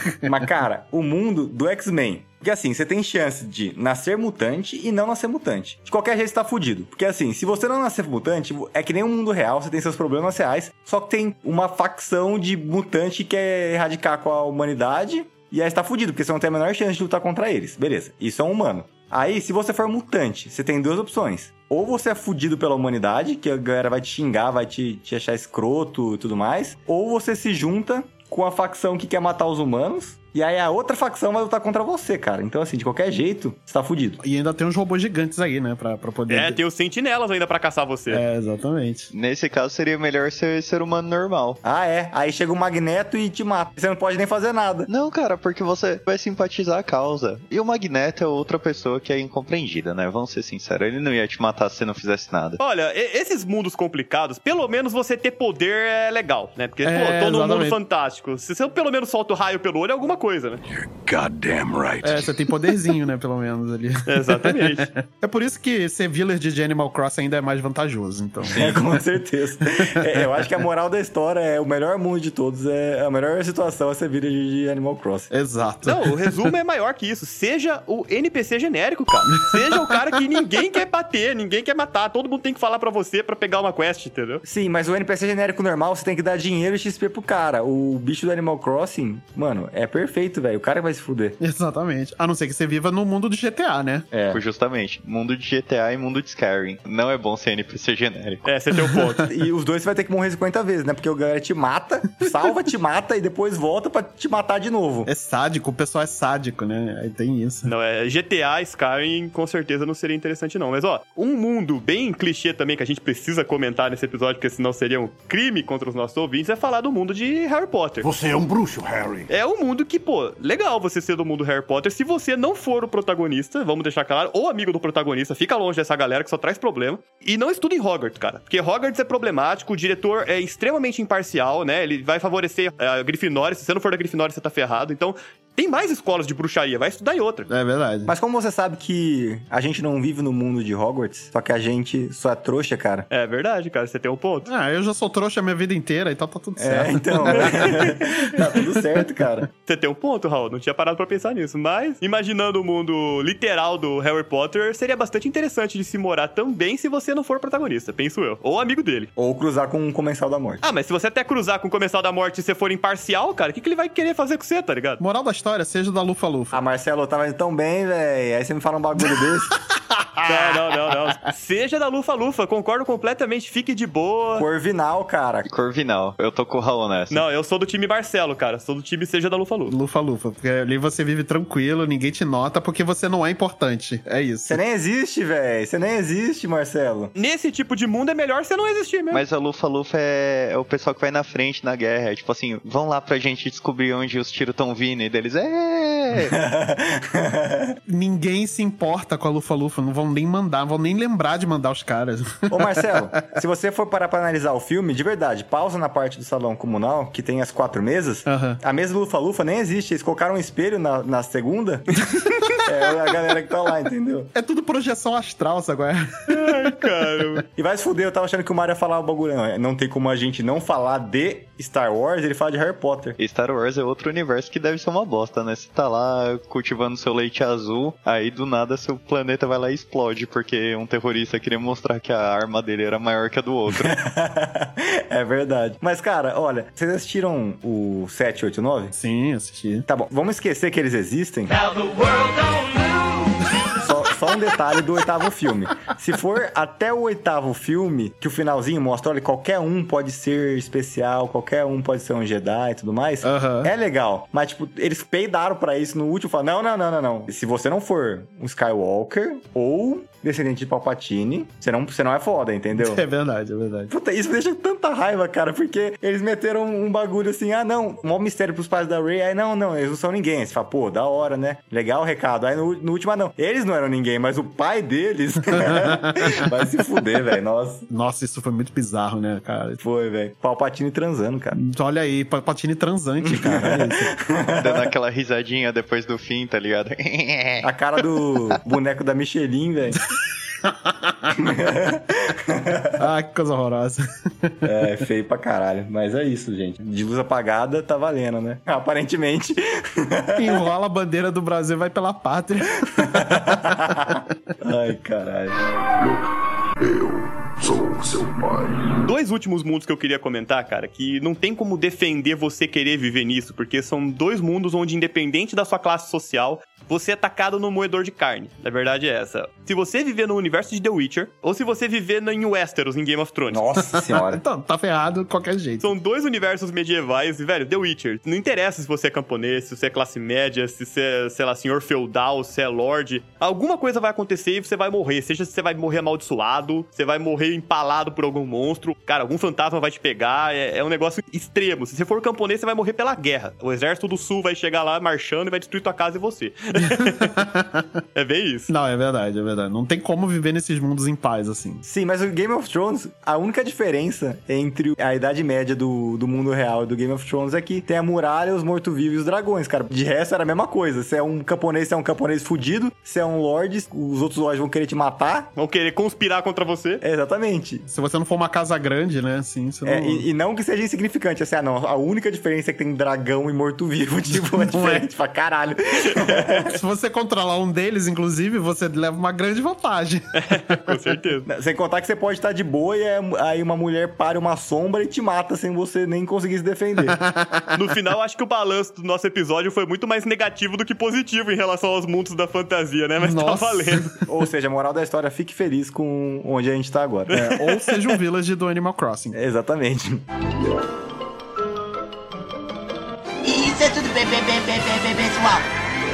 Mas, cara, o mundo do X-Men. Porque assim, você tem chance de nascer mutante e não nascer mutante. De qualquer jeito, você tá fudido. Porque assim, se você não nascer mutante, é que nem o mundo real, você tem seus problemas reais. Só que tem uma facção de mutante que quer erradicar com a humanidade. E aí você tá fudido, porque você não tem a menor chance de lutar contra eles. Beleza, isso é um humano. Aí, se você for mutante, você tem duas opções. Ou você é fudido pela humanidade, que a galera vai te xingar, vai te, te achar escroto e tudo mais. Ou você se junta com a facção que quer matar os humanos. E aí a outra facção vai lutar contra você, cara. Então, assim, de qualquer jeito, você tá fudido. E ainda tem uns robôs gigantes aí, né? Pra, pra poder. É, tem os sentinelas ainda pra caçar você. É, exatamente. Nesse caso, seria melhor ser ser humano normal. Ah, é. Aí chega o Magneto e te mata. Você não pode nem fazer nada. Não, cara, porque você vai simpatizar a causa. E o Magneto é outra pessoa que é incompreendida, né? Vamos ser sinceros, ele não ia te matar se não fizesse nada. Olha, e- esses mundos complicados, pelo menos você ter poder é legal, né? Porque, É, pô, todo mundo exatamente. fantástico. Se você pelo menos solta o raio pelo olho, é alguma coisa, né? Goddamn right. É, você tem poderzinho, né? Pelo menos ali. Exatamente. É por isso que ser villager de Animal Crossing ainda é mais vantajoso, então. É, com certeza. É, eu acho que a moral da história é o melhor mundo de todos. É a melhor situação é você vira de de Animal Crossing. Exato. Não, o resumo é maior que isso. Seja o NPC genérico, cara. Seja o cara que ninguém quer bater, ninguém quer matar. Todo mundo tem que falar pra você pra pegar uma quest, entendeu? Sim, mas o NPC genérico normal, você tem que dar dinheiro e XP pro cara. O bicho do Animal Crossing, mano, é perfeito, velho. O cara vai se fuder. Exatamente. A não ser que você viva no mundo do GTA, né? É. Foi Tipo, Justamente, mundo de GTA e mundo de Skyrim. Não é bom ser NPC genérico. É, você tem o ponto. E os dois você vai ter que morrer 50 vezes, né? Porque o galera te mata, salva, te mata e depois volta pra te matar de novo. É sádico, o pessoal é sádico, né? Aí tem isso. Não, é GTA, Skyrim, com certeza não seria interessante, não. Mas, ó, um mundo bem clichê também que a gente precisa comentar nesse episódio, porque senão seria um crime contra os nossos ouvintes, é falar do mundo de Harry Potter. Você é um bruxo, Harry. É um mundo que, pô, legal você ser do mundo Harry Potter. Se você não for o protagonista, vamos deixar claro, ou amigo do protagonista, fica longe dessa galera que só traz problema. E não estuda em Hogwarts, cara. Porque Hogwarts é problemático, o diretor é extremamente imparcial, né? Ele vai favorecer é, a Grifinória. Se você não for da Grifinória, você tá ferrado. Então, tem mais escolas de bruxaria, vai estudar em outra. É verdade. Mas como você sabe que a gente não vive no mundo de Hogwarts, só que a gente só é trouxa, cara. É verdade, cara, você tem um ponto. Ah, eu já sou trouxa a minha vida inteira, então tá tudo É, certo. então. tá tudo certo, cara. Você tem um ponto, Raul. Não tinha parado pra pensar nisso. Mas, imaginando o mundo literal do Harry Potter, seria bastante interessante de se morar também se você não for o protagonista, penso eu. Ou amigo dele. Ou cruzar com um comensal da morte. Ah, mas se você até cruzar com o Comensal da Morte e você for imparcial, cara, o que, que ele vai querer fazer com você, tá ligado? Moral da história, seja da Lufa-Lufa. Ah, Marcelo, eu tava indo tão bem, velho. Aí você me fala um bagulho desse. Não, não, não, não. Seja da Lufa-Lufa, concordo completamente, fique de boa. Corvinal, cara. Corvinal, eu tô com o Raul nessa. Não, eu sou do time Marcelo, cara. Sou do time Seja da Lufa-Lufa. Lufa-Lufa, porque ali você vive tranquilo, ninguém te nota, porque você não é importante. É isso. Você nem existe, velho. Você nem existe, Marcelo. Nesse tipo de mundo é melhor você não existir mesmo. Mas a Lufa Lufa é, é o pessoal que vai na frente na guerra. É tipo assim, vão lá pra gente descobrir onde os tiros tão vindo. E deles, é! Ninguém se importa com a Lufa-Lufa, não vão vão nem mandar, vão nem lembrar de mandar os caras. Ô Marcelo, se você for parar pra analisar o filme, de verdade, pausa na parte do salão comunal, que tem as quatro mesas. Aham. A mesa Lufa-Lufa nem existe, eles colocaram um espelho na, na segunda. é a galera que tá lá, entendeu? É tudo projeção astral, sabe? qual é? Ai, cara. E vai se fuder, eu tava achando que o Mario ia falar o bagulho. Não, não tem como a gente não falar de Star Wars, ele fala de Harry Potter. Star Wars é outro universo que deve ser uma bosta, né? Você tá lá cultivando seu leite azul, aí do nada seu planeta vai lá e explode, porque um terrorista queria mostrar que a arma dele era maior que a do outro. é verdade. Mas, cara, olha, vocês assistiram o 789? Sim, assisti. Tá bom, vamos esquecer que eles existem. Só, só um detalhe do oitavo filme. Se for até o oitavo filme, que o finalzinho mostra, olha, qualquer um pode ser especial, qualquer um pode ser um Jedi e tudo mais, Aham. é legal. Mas, tipo, eles peidaram pra isso no último, falaram, não, não, não, não, não. Se você não for um Skywalker ou descendente de Palpatine, você não, você não é foda, entendeu? É verdade, é verdade. Puta, isso me deixa com tanta raiva, cara, porque eles meteram um bagulho assim, ah, não, mó mistério pros pais da Ray, aí não, não, eles não são ninguém. Você fala, pô, da hora, né? Legal o recado. Aí no, no último, ah, não, eles não eram ninguém, mas o pai deles né? vai se fuder, velho, nossa. Nossa, isso foi muito bizarro, né, cara? Então, Foi, velho. Palpatine transando, cara. Olha aí, Palpatine transante, cara. olha isso. Dando aquela risadinha depois do fim, tá ligado? A cara do boneco da Michelin, velho. Ah, que coisa horrorosa. É, feio pra caralho. Mas é isso, gente. De luz apagada, tá valendo, né? Aparentemente. Enrola a bandeira do Brasil, vai pela pátria. Ai, caralho. Eu sou seu pai. Dois últimos mundos que eu queria comentar, cara, que não tem como defender você querer viver nisso, porque são dois mundos onde, independente da sua classe social, você é atacado no moedor de carne. Na verdade é essa. Se você viver no universo de The Witcher, ou se você viver em Westeros, em Game of Thrones. Nossa senhora. Então, tá ferrado de qualquer jeito. São dois universos medievais, e, velho, The Witcher. Não interessa se você é camponês, se você é classe média, se você é, sei lá, senhor feudal, se é lorde. Alguma coisa vai acontecer e você vai morrer. Seja se você vai morrer amaldiçoado, você vai morrer empalado por algum monstro, cara, algum fantasma vai te pegar. É, é um negócio extremo. Se você for camponês, você vai morrer pela guerra. O exército do sul vai chegar lá marchando e vai destruir tua casa e você. é bem isso. Não, é verdade, é verdade. Não tem como viver nesses mundos em paz, assim. Sim, mas o Game of Thrones, a única diferença entre a Idade Média do, do mundo real e do Game of Thrones é que tem a muralha, os mortos-vivos e os dragões, cara. De resto, era a mesma coisa. Se é um camponês, você é um camponês fudido. Se é um lorde, os outros lords vão querer te matar. Vão querer conspirar contra você. É, exatamente. Se você não for uma casa grande, né, assim, você não... É, e, e não que seja insignificante, assim, ah não, a única diferença é que tem dragão e morto-vivo, tipo, é diferente pra caralho. Se você controlar um deles, inclusive, você leva uma grande vantagem. Com certeza. Sem contar que você pode estar de boa e é- aí uma mulher para uma sombra e te mata sem você nem conseguir se defender. No final, acho que o balanço do nosso episódio foi muito mais negativo do que positivo em relação aos mundos da fantasia, né? Mas Nossa. tá valendo. Ou seja, a moral da história, fique feliz com onde a gente tá agora. É, ou seja um village do Animal Crossing. É. Exatamente. E isso é tudo bem, bem, bem, bem, bem, bem, pessoal.